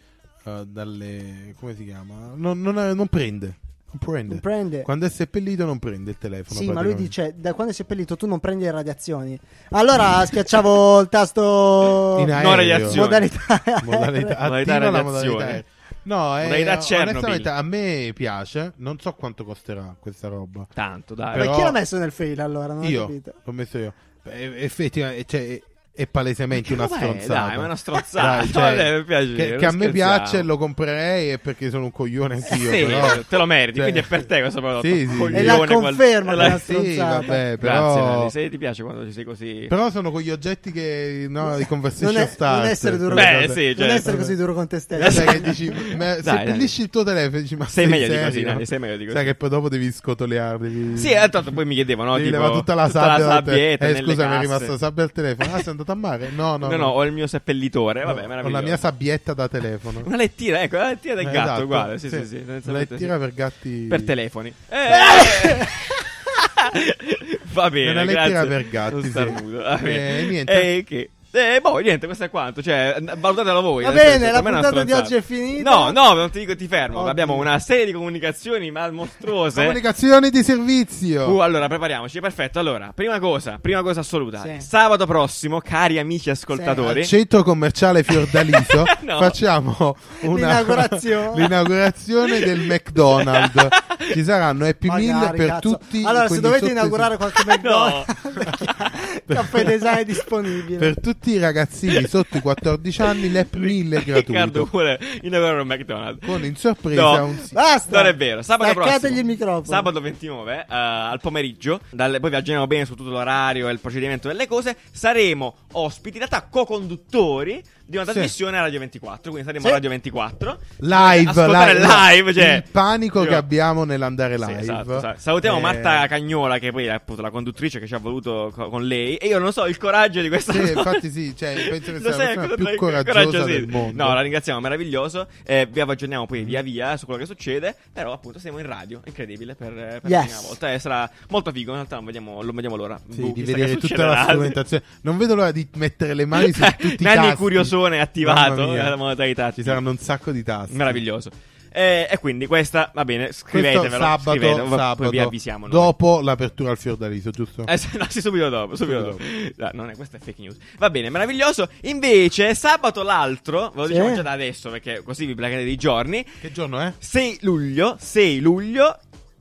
eh, dalle come si chiama? eh, Non, non- non prende. Non prende. Non prende. Quando è seppellito non prende il telefono. Sì, ma lui praticamente. dice: Da quando sei seppellito tu non prendi le radiazioni. Allora schiacciavo il tasto. In aereo. No, radiazioni. Modalità. modalità, Modalità attiva la radiazione. modalità aerea. No, eh, Modalità Chernobyl. onestamente a me piace, non so quanto costerà questa roba. Tanto, dai. Però- Ma chi l'ha messo nel fail allora? Non ho io capito. l'ho messo io. Eh, Effettivamente, cioè, è- è palesemente Ma una che roba è? stronzata. Dai, ma è una stronzata. Vabbè, mi piace, cioè, che, non che a me scherziamo. piace lo comprerei è perché sono un coglione anch'io. sì, però- te lo meriti, Cioè- quindi è per te questo prodotto. Sì, sì. Coglione, E la qual- conferma la- che la- Sì, stronzata. vabbè, Grazie, però, Nanni, se ti piace quando ci sei così... però sono con gli oggetti che no, i conversation non, è- start. non essere duro Beh, con- sì, non certo. essere così duro con te Cioè, stesso. sai che dici, ma Dai, se dai. pillisci il tuo telefono dici, ma Sei meglio di serio? così, Nanni, sei meglio di così. Sai che poi dopo devi scotolearli. devi- Sì, eh, tanto poi mi chiedevano, no, devi tipo, levare tutta la sabbia. dal te- sabbietta eh, nelle scusa, mi è casse. rimasta sabbia al telefono. Ah, sei andato a mare? No, no. No, no, ho il mio seppellitore, vabbè, No, meraviglioso. Con la mia sabbietta da telefono. Una lettiera, ecco, la lettiera del Eh, gatto, esatto, uguale, sì, sì, sì. sì, Una tendenzialmente lettiera sì. per gatti- Per telefoni. Eh! Va bene, Una lettiera grazie. per gatti, Un sì. starnuto, va bene. Eh, niente. Eh, che... Eh, boh, niente, questo è quanto. Cioè, n- valutatelo voi. Va nel senso, bene, la per me è una puntata di oggi stronzata. è finita. No, no, non ti dico, ti fermo. Oddio. Abbiamo una serie di comunicazioni malmostrose. Comunicazione di servizio. Uh, allora, prepariamoci. Perfetto. Allora, prima cosa, prima cosa assoluta. Sì. Sabato prossimo, cari amici ascoltatori. Al centro commerciale Fiordaliso No. facciamo una- L'inaugurazione. l'inaugurazione del McDonald's. Ci saranno Happy Meal Magari, per cazzo. tutti. Allora, con se i dovete sotto- inaugurare qualche No. McDonald's, caffè design è disponibile. Per tutti i ragazzini sotto i 14 anni l'Happy Meal è Riccardo gratuito. vuole inaugurare un McDonald's. Con in sorpresa No. un sì. Basta. Non è vero, sabato Staccategli prossimo. il microfono. Sabato 29 eh, al pomeriggio, dalle- poi vi aggiorniamo bene su tutto l'orario e il procedimento delle cose, saremo ospiti, in realtà co-conduttori di una Sì. trasmissione a Radio 24, quindi saremo Sì. a Radio 24. Live, Ascoltare live, live, cioè. il panico Io- che abbiamo nell'andare Sì, live. esatto, sa- Salutiamo Eh, Marta Cagnola, che poi è appunto la conduttrice che ci ha voluto co- con lei. E io non so il coraggio di questa Sì, persona. infatti sì, cioè, penso che Lo sia la sai, persona cosa più tra- coraggiosa coraggiosi. del mondo. No, la ringraziamo, meraviglioso. Eh, vi aggiorniamo poi via via su quello che succede. Però, appunto, siamo in radio, incredibile per, per la Yes. prima volta. E sarà molto figo. In realtà, non vediamo, non vediamo l'ora Sì, Boh, di chissà che vedere tutta succederà. la strumentazione. Non vedo l'ora di mettere le mani su tutti i Nanni tasti. curiosone attivato, Mamma mia. nella modalità Ci saranno un sacco di tasti. Meraviglioso. Eh, e quindi questa va bene, scrivetevelo. Questo sabato, scrivetevelo, poi sabato vi avvisiamo. noi. dopo l'apertura al Fiordaliso, giusto? Eh, se- no, sì, subito dopo. Subito Subito dopo. No, non è, questa è fake news. Va bene, meraviglioso. Invece, sabato l'altro, ve lo Sì. diciamo già da adesso perché così vi placate dei giorni. Che giorno è? 6 luglio, 6 luglio.